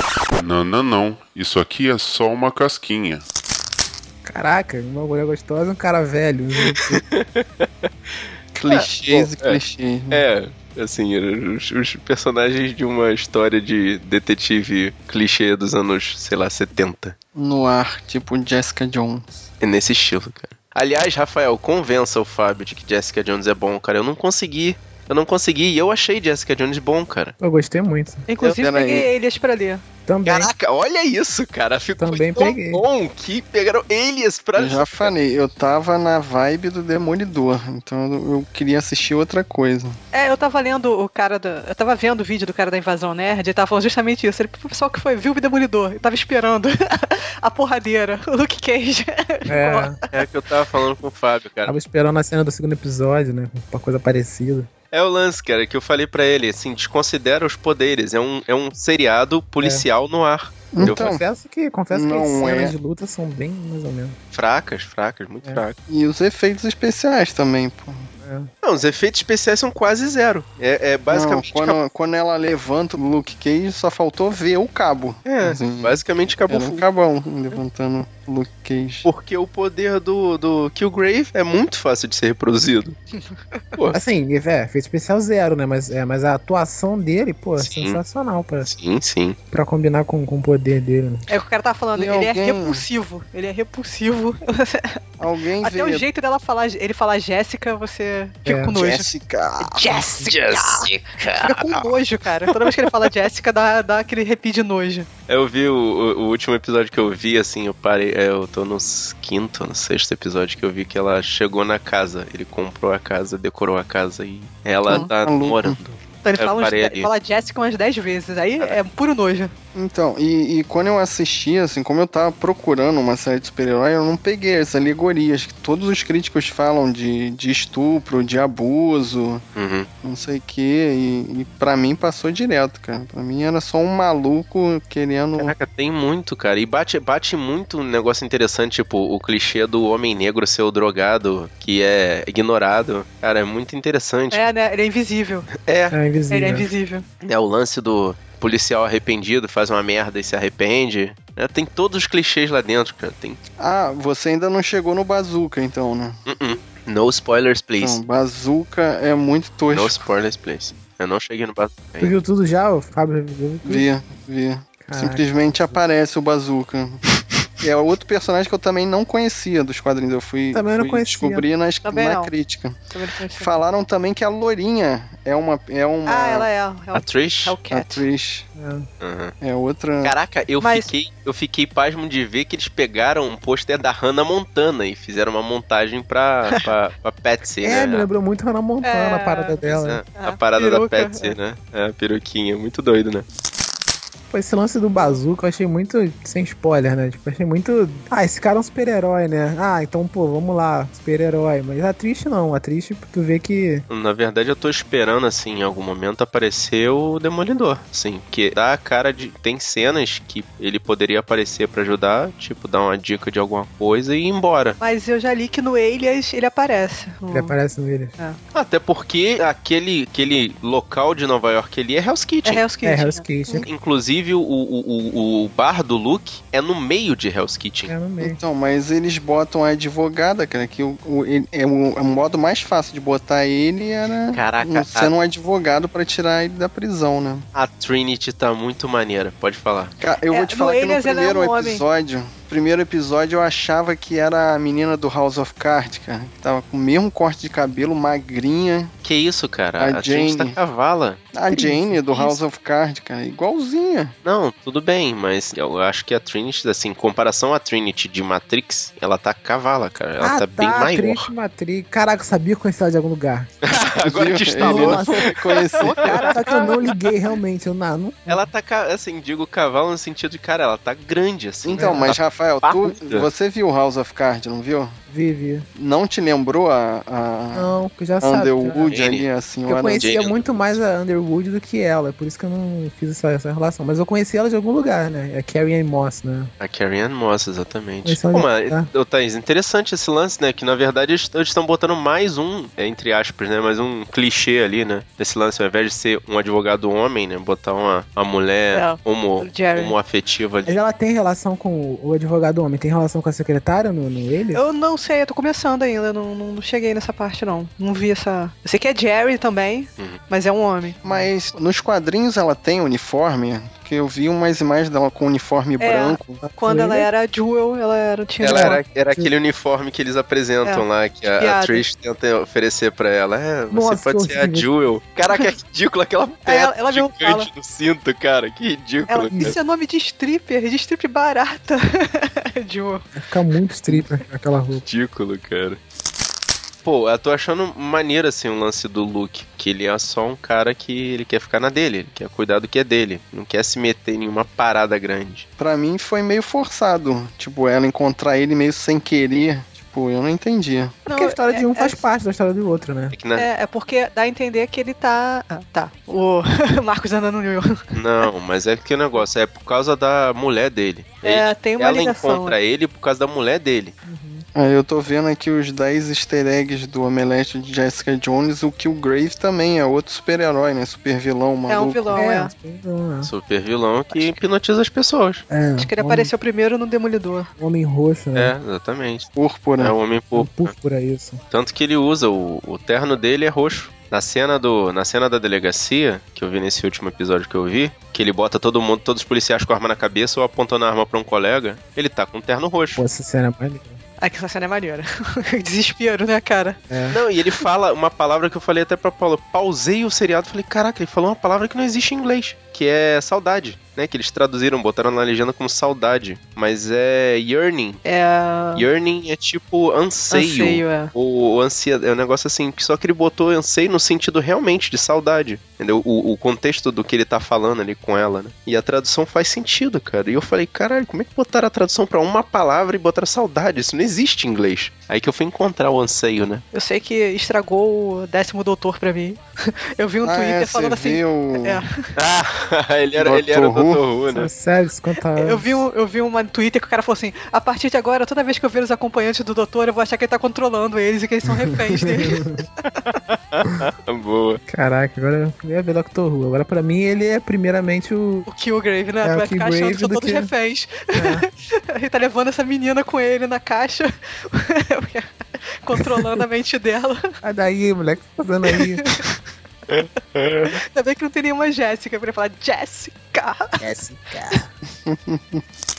Não, não, não. Isso aqui é só uma casquinha. Caraca, uma mulher gostosa e um cara velho. Clichês e é. clichês. né? É, assim, os, os personagens de uma história de detetive clichê dos anos, sei lá, 70. No ar, tipo Jessica Jones. É nesse estilo, cara. Aliás, Rafael, convença o Fábio de que Jessica Jones é bom, cara. Eu não consegui. Eu não consegui e eu achei Jessica Jones bom, cara. Eu gostei muito. Eu- Inclusive, peraí. peguei Elias pra ler. Também. Caraca, olha isso, cara. Ficou Também tão peguei. bom que pegaram Elias pra. Eu já falei, eu tava na vibe do Demolidor, então eu queria assistir outra coisa. É, eu tava lendo o cara da. Eu tava vendo o vídeo do cara da Invasão Nerd, ele tava falando justamente isso. Ele, o pessoal que foi, viu o Demolidor, eu tava esperando a porradeira, o Luke Cage. É, É o que eu tava falando com o Fábio, cara. tava esperando a cena do segundo episódio, né? Uma coisa parecida. É o lance, cara, que eu falei pra ele, assim, desconsidera os poderes. É um, é um seriado policial no ar. Eu Então, confesso que, confesso que as não cenas é. de luta são bem mais ou menos. Fracas, fracas, muito É. fracas. e os efeitos especiais também, pô. Não, os efeitos especiais são quase zero. É, é basicamente. Não, quando, quando ela levanta o Luke Cage, só faltou ver o cabo. É, Assim, basicamente acabou. Era um cabão levantando o Luke Cage. Porque o poder do, do Killgrave é muito fácil de ser reproduzido. Pô, Assim, é, fez especial zero, né? Mas, é, mas a atuação dele, pô, é Sim. sensacional pra, sim, sim. pra combinar com, com o poder dele, né? É o que o cara tava falando, E ele é alguém- repulsivo. Ele é repulsivo. Alguém Até o veio. jeito dela falar, ele falar Jéssica, você fica É. com nojo. Jessica! Jéssica! Fica com nojo, cara. Toda vez que ele fala Jéssica, dá, dá aquele arrepio de nojo. Eu vi o, o- o último episódio que eu vi, assim, eu parei. é, eu tô no s- quinto, no sexto episódio que eu vi que ela chegou na casa. Ele comprou a casa, decorou a casa e ela Hum. tá Maluco. morando. Então ele Eu fala, uns, parei ele ali. fala Jéssica umas 10 vezes. Aí é puro nojo. Então, e, e quando eu assisti, assim, como eu tava procurando uma série de super-herói, eu não peguei essas alegorias que todos os críticos falam de, de estupro, de abuso, Uhum. não sei o quê, e, e pra mim passou direto, cara. Pra mim era só um maluco querendo. um- Caraca, tem muito, cara. E bate, bate muito um negócio interessante, tipo, o clichê do homem negro ser o drogado, que é ignorado. Cara, é muito interessante. É, né? Ele é invisível. é É invisível. Ele é invisível. né, o lance do policial arrependido faz uma merda e se arrepende. né, tem todos os clichês lá dentro, cara. Tem. Ah, você ainda não chegou no Bazooka, então, né? Uh-uh. No spoilers, Então, please. Bazooka é muito No tosco. spoilers, please. Eu não cheguei no básico. Tu viu tudo já, o Fábio viu tudo? Vê, vê. Caraca. Simplesmente aparece o Bazooka. E é outro personagem que eu também não conhecia dos quadrinhos. Eu fui, Também não fui conhecia. descobrir nas- Também na não. crítica. Também não conhecia. Falaram também que a Lourinha é uma, é uma Ah, ela é. A Trish? Assim. Hellcat. atriz. Uhum. É outra. Caraca, eu, Mas- fiquei, eu fiquei pasmo de ver que eles pegaram um pôster da Hannah Montana e fizeram uma montagem pra, pra, pra Patsy, É, me né? lembrou muito Hannah Montana, É, a parada dela. né? Né? é. A parada da Peruca, Patsy, é. né? É, a peruquinha, muito doido, né? Pô, esse lance do Bazooka eu achei muito. Sem spoiler, né? Tipo, achei muito. Ah, esse cara é um super-herói, né? Ah, então, pô, vamos lá, super-herói. Mas a triste não, a triste tu vê que. Na verdade, eu tô esperando, assim, em algum momento aparecer o Demolidor, assim, porque dá a cara de. Tem cenas que ele poderia aparecer pra ajudar, tipo, dar uma dica de alguma coisa e ir embora. Mas eu já li que no Alias ele aparece. Ele aparece no ele. Até porque aquele, aquele local de Nova York ali é Hell's É Kitchen. Hell's É, Kitchen. Hell's Kitchen. Inclusive, o, o, o, o bar do Luke é no meio de Hell's Kitchen. É no meio. Então, mas eles botam a advogada, cara, que o, o, ele- é o, o modo mais fácil de botar ele era Caraca, um- sendo um advogado pra tirar ele da prisão, né? a, a Trinity tá muito maneira, pode falar. Cara, eu É, vou te no falar que no Alias ela é um primeiro homem. episódio, primeiro episódio eu achava que era a menina do House of Cards, cara, que tava com o mesmo corte de cabelo, magrinha, Que isso, cara? A A, Trinity tá Jane. cavala. a Jane do isso. House of Cards, cara, igualzinha. Não, tudo bem, mas eu acho que a Trinity, assim, em comparação à Trinity de Matrix, ela tá cavala, cara. Ela Ah, tá, bem maior. triste Matrix. Caraca, eu sabia que conhecia ela de algum lugar. Agora que instalou. Nossa, Conheci. cara, só que eu não liguei realmente. Eu não, não- Ela tá, ca- assim, digo cavalo no sentido de, cara, ela tá grande, assim. Então, né? mas Ela Rafael, tu, Parruda. você viu House of Cards, não viu? Vivi. Não te lembrou a, a Não, que eu já sabe. cara. né? Underwood Jane. ali, assim, um a Eu senhora? conhecia Jane. muito mais a Underwood do que ela, é por isso que eu não fiz essa, essa relação. Mas eu conheci ela de algum lugar, né? A Carrie Ann Moss, né? A Carrie Ann Moss, exatamente. Esse é o Pô, lance, mas, tá? ô, Thaís, interessante esse lance, né? Que na verdade eles eles estão botando mais um, é, entre aspas, né? Mais um clichê ali, né? Nesse lance, ao invés de ser um advogado homem, né? Botar uma, uma mulher Não, homo, o Jerry. homoafetiva Mas ali. ela tem relação com o advogado homem, tem relação com a secretária no, no ele? Eu não sei, eu tô começando ainda, não, não, não cheguei nessa parte não. Não vi essa. Eu sei que é Jerry também, Uhum. mas é um homem. Mas nos quadrinhos ela tem uniforme, que eu vi umas imagens dela com É. uniforme branco. Quando No ela Ele? era Jewel, ela era tinha Ela um- era, era aquele uniforme que eles apresentam lá, que de a, a É, piada. Trish tenta oferecer pra ela. É, você Nossa, pode ser a horrível. Jewel. Caraca, é ridículo aquela É, ela- pedra ela mesmo gigante no cinto, cara. Que ridículo. Ela- cara. isso é nome de stripper, de strip barata. Jewel. Fica muito stripper aquela roupa. ridículo, cara. Pô, eu tô achando maneiro, assim, o lance do Luke. Que ele é só um cara que ele quer ficar na dele. Ele quer cuidar do que é dele. Não quer se meter em nenhuma parada grande. Pra mim foi meio forçado. Tipo, ela encontrar ele meio sem querer. Tipo, eu não entendi. Não, Porque a história de um é- faz parte da história do outro, né? É que, né? É, é porque dá a entender que ele tá. Ah, tá. O Marcos andando no York. Não, mas é que o negócio é por causa da mulher dele. É, tem uma ela ligação. é. encontra ele por causa da mulher dele. Aí eu tô vendo aqui os 10 easter eggs do Omelete de Jessica Jones, o que o Grave também é outro super-herói, né? Super vilão, maluco. É um vilão, é. Não, é. Super vilão que hipnotiza as pessoas. É, Acho que ele homem- apareceu primeiro no Demolidor. Homem roxo, né? É, exatamente. Púrpura. É o homem Um por púrpura, isso. Tanto que ele usa, o, o terno dele é roxo. Na cena, do, na cena da delegacia, que eu vi nesse último episódio que eu vi, que ele bota todo mundo, todos os policiais com a arma na cabeça ou apontando a arma pra um colega, ele tá com um terno roxo. Pô, essa cena é maneira. Ah, que essa cena é maneira. Desespero, né, cara? Não, e ele fala uma palavra que eu falei até pra Paula. Pausei o seriado falei, caraca, ele falou uma palavra que não existe em inglês, que é saudade, né? Que eles traduziram, botaram na legenda como saudade. Mas é yearning. É. Yearning é tipo anseio. Anseio, é. O, o ansia é um negócio assim, que só que ele botou anseio no sentido realmente de saudade, entendeu? O, o contexto do que ele tá falando ali com ela, né? E a tradução faz sentido, cara. E eu falei, caralho, como é que botaram a tradução pra uma palavra e botaram saudade? Isso não existe em inglês. Aí que eu fui encontrar o anseio, né? Eu sei que estragou o décimo doutor pra mim. Eu vi um ah, Twitter é, falando você assim. viu? É. Ah, ele era, ele era o Dr. Dr. Who. Who, né? Sério, Sério, isso quanto a... Eu vi, um, eu vi uma no Twitter que o cara falou assim: a partir de agora, toda vez que eu ver os acompanhantes do doutor, eu vou achar que ele tá controlando eles e que eles são reféns dele. Boa. Caraca, agora eu ia ver Doctor Who. Agora pra mim ele é primeiramente o... O Killgrave, né? É, Tu o vai ficar achando que Killgrave são do todos que- reféns. É. ele tá levando essa menina com ele na caixa, controlando a mente dela. Ah, daí, moleque, tá fazendo aí. Ainda bem que não tem nenhuma Jéssica pra ele falar Jéssica!